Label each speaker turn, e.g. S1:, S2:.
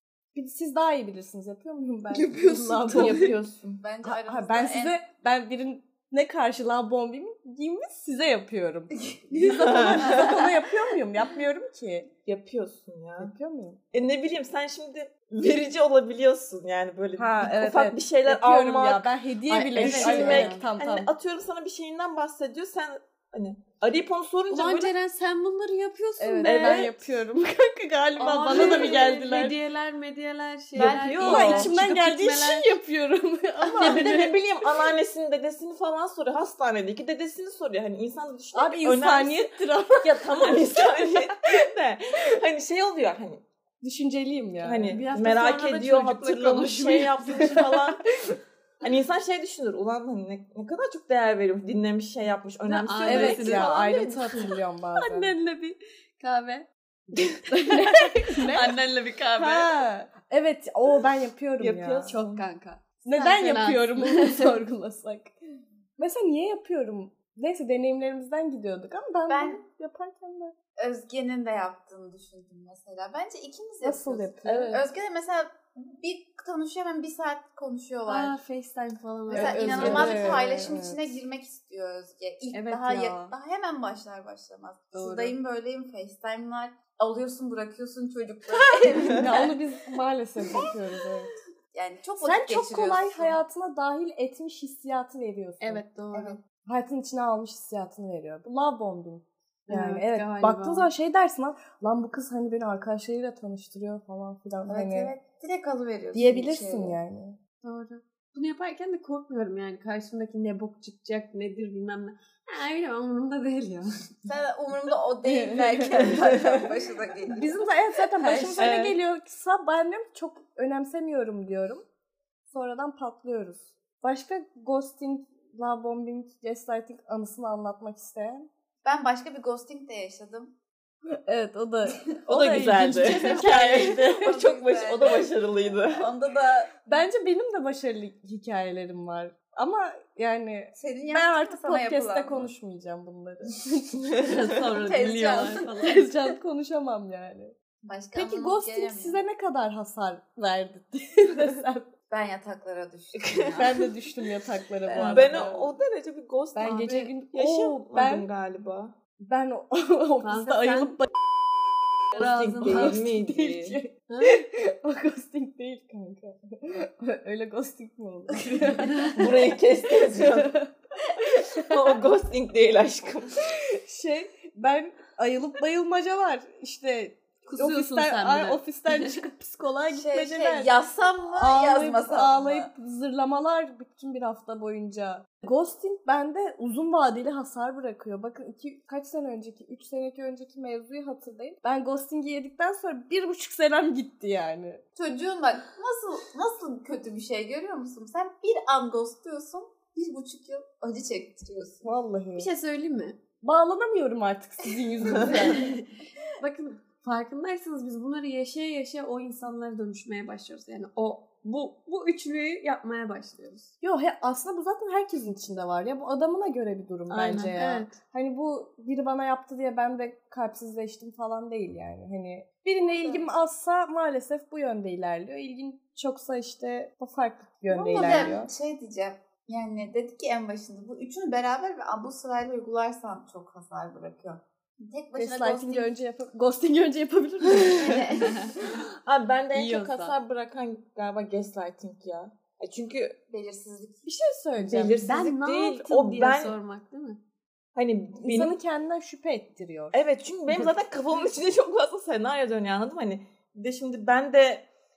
S1: Bir- Siz daha iyi bilirsiniz yapıyor muyum ben?
S2: Yapıyorsun
S1: Yıllardır
S2: tabii.
S1: yapıyorsun.
S2: Bence
S1: Ha- ha,
S2: aramızda
S1: ben
S2: en-
S1: size ben birin ne karşılığa bombimi giyimi size yapıyorum. Zaten ona yapıyor muyum? Yapmıyorum ki.
S3: Yapıyorsun ya.
S1: Yapıyor muyum?
S3: E ne bileyim sen şimdi verici olabiliyorsun yani böyle
S1: Ha,
S3: bir-
S1: evet,
S3: ufak
S1: evet.
S3: bir şeyler
S1: Yapıyorum
S3: almak.
S1: ya. Ben hediye
S4: Ay,
S1: bile
S4: evet,
S1: düşünmek.
S3: evet.
S1: Tam
S3: Hani
S1: tam.
S3: atıyorum sana bir şeyinden bahsediyor sen hani arayıp onu sorunca
S4: Ulan
S3: böyle
S4: Ceren sen bunları yapıyorsun
S1: Evet,
S4: be.
S1: ben yapıyorum. Kanka galiba bana da mı
S4: Ay,
S1: geldiler?
S4: Hediyeler medyeler şeyler.
S3: Ben- Yok.
S1: Ulan
S3: Aa,
S1: içimden geldiği
S4: gitmeler.
S1: şey yapıyorum. Ama
S3: Ya bir de
S1: hani-
S3: ne bileyim anneannesini dedesini falan soruyor. Hastanedeki dedesini soruyor. Hani insan da düşünüyor.
S1: Abi
S3: ki önemli-
S1: insaniyettir ama.
S3: Ya tamam insaniyet de. Hani şey oluyor hani.
S1: Düşünceliyim ya.
S3: Hani
S4: Bir hafta
S3: merak
S4: sonra da
S3: ediyor
S4: çocukla
S3: hatırlamış şey
S4: konuşmayı.
S3: yapmış falan. Hani insan şey düşünür. Ulan hani ne, ne kadar çok değer veriyorum. Dinlemiş şey yapmış. Önemsiyor.
S4: ailesi
S1: evet
S3: dedesini
S1: ya
S3: falan diye
S1: ayrıntı hatırlıyorum bazen.
S4: Annenle bir kahve.
S1: Ne?
S4: Annenle bir kahve.
S1: Ha, evet o ben yapıyorum ya.
S3: Yapıyorsun.
S4: Çok kanka.
S1: Neden
S4: Sen
S1: yapıyorum onu sorgulasak. Mesela niye yapıyorum? Neyse deneyimlerimizden gidiyorduk ama ben,
S2: Ben-
S1: bunu yaparken de
S2: Özge'nin de yaptığını düşündüm mesela. Bence ikimiz
S1: nasıl
S2: yapıyoruz.
S1: yapıyorum?
S3: Evet.
S2: Özge de mesela bir konuşuyor hemen bir saat konuşuyorlar.
S4: Aa FaceTime falan.
S2: Mesela
S1: Evet, Özge
S2: inanılmaz
S1: de,
S2: bir paylaşım
S1: evet.
S2: içine girmek istiyor Özge. İlk
S4: Evet
S2: daha
S4: ya.
S2: ya- daha hemen başlar başlamaz.
S4: Doğru.
S2: Sıdayım böyleyim FaceTime var. Alıyorsun bırakıyorsun çocukları
S1: ya
S2: evinden.
S1: onu biz maalesef yapıyoruz evet.
S2: yani çok vakit
S1: Sen çok kolay
S2: geçiriyorsun.
S1: hayatına dahil etmiş hissiyatı veriyorsun.
S4: Evet doğru.
S2: Evet.
S1: Hayatın içine almış hissiyatını veriyor. Bu love bombing. Yani evet,
S4: galiba.
S1: baktığın zaman şey dersin lan, lan bu kız hani beni arkadaşlarıyla tanıştırıyor falan filan
S2: Evet
S1: hani
S2: evet. Şey. Direkt alıveriyorsun.
S1: diyebilirsin
S2: içeri.
S1: yani.
S4: Doğru. Bunu yaparken de korkmuyorum yani. Karşımdaki ne bok çıkacak nedir bilmem ne. Ha öyle umurumda değil ya.
S2: Sen umurumda o değil derken zaten başına geliyor.
S1: Bizim de evet zaten
S2: Her
S1: başımıza
S3: şey.
S1: ne geliyorsa ben diyorum ki çok önemsemiyorum diyorum. Sonradan patlıyoruz. Başka ghosting, love bombing, gaslighting anısını anlatmak isteyen.
S2: Ben başka bir ghosting de yaşadım.
S1: Evet o da
S3: O, da, güzeldi. Hikayeydi.
S2: O da
S3: çok baş, o da
S2: güzeldi.
S3: başarılıydı.
S2: Onda da
S1: Bence benim de başarılı hikayelerim var. Ama yani
S2: senin
S1: ben
S2: yaptığın
S1: artık
S2: sana
S1: podcast'te
S2: yapılan.
S1: konuşmayacağım bunları.
S4: Sonra
S2: Tezcan.
S4: gülüyorlar falan.
S1: Tezcan konuşamam yani.
S2: Başka
S1: Peki
S2: anlamı
S1: ghosting
S2: gelemiyor.
S1: size ne kadar hasar verdi desem.
S2: Ben yataklara düştüm. ya.
S1: ben de düştüm yataklara bu arada.
S3: ben o, o derece bir ghost
S1: Ben
S3: abi
S1: gece gün-
S3: yaşamadım
S1: Oo, ben-
S3: galiba.
S1: Ben o
S4: Kanka
S1: ofiste
S4: sen-
S1: ayılıp ba-
S4: Ağzını-
S3: değil
S4: ağzını-
S3: miydi?
S1: değil ki.
S4: Ha?
S1: o ghosting değil kanka. Öyle ghosting mi olur?
S3: Burayı kestiniz ya. o ghosting değil aşkım.
S1: şey ben ayılıp bayılmaca var. İşte
S4: Kusuyorsun
S1: ofisten,
S4: sen
S1: ay,
S4: bir de.
S1: ofisten çıkıp psikoloğa
S2: şey,
S1: gitmeceler.
S2: şey yazsam mı
S1: ağlayıp,
S2: yazmasam
S1: ağlayıp
S2: mı?
S1: zırlamalar bütün bir hafta boyunca. Ghosting bende uzun vadeli hasar bırakıyor. Bakın iki, kaç sene önceki, 3 seneki önceki mevzuyu hatırlayın. Ben ghosting'i yedikten sonra bir buçuk senem gitti yani.
S2: Çocuğun bak nasıl nasıl kötü bir şey görüyor musun? Sen bir an ghostluyorsun bir buçuk yıl acı çektiriyorsun.
S1: Vallahi.
S4: Bir şey söyleyeyim mi?
S1: Bağlanamıyorum artık sizin yüzünüzden.
S4: Bakın farkındaysanız biz bunları yaşaya yaşaya o insanlara dönüşmeye başlıyoruz. Yani o bu bu üçlüyü yapmaya başlıyoruz.
S1: Yo he, aslında bu zaten herkesin içinde var ya. Bu adamına göre bir durum bence ya.
S4: Evet.
S1: Hani bu biri bana yaptı diye ben de kalpsizleştim falan değil yani. Hani birine ilgim azsa maalesef bu yönde ilerliyor. İlgin çoksa işte o farklı yönde
S2: Ama ben
S1: ilerliyor.
S2: şey diyeceğim. Yani dedik ki en başında bu üçünü beraber ve bu sırayla uygularsan çok hasar bırakıyor. Tek başına
S1: Gaslighting'i
S2: ghosting.
S1: önce yapıp ghosting'i önce yapabilir miyim?
S3: Abi ben de en çok
S4: Yiyorsa.
S3: hasar bırakan galiba gaslighting ya. E çünkü
S2: Belirsizlik.
S1: bir şey söyleyeceğim.
S3: Belirsizlik
S4: Ben ne
S3: değil.
S4: yaptım
S3: O
S4: diye
S3: ben
S4: sormak değil mi?
S3: hani benim
S1: İnsanı kendinden şüphe ettiriyor.
S3: Evet çünkü benim zaten kafamın içinde çok fazla senaryo dönüyor anladın mı? Hani bir de şimdi ben de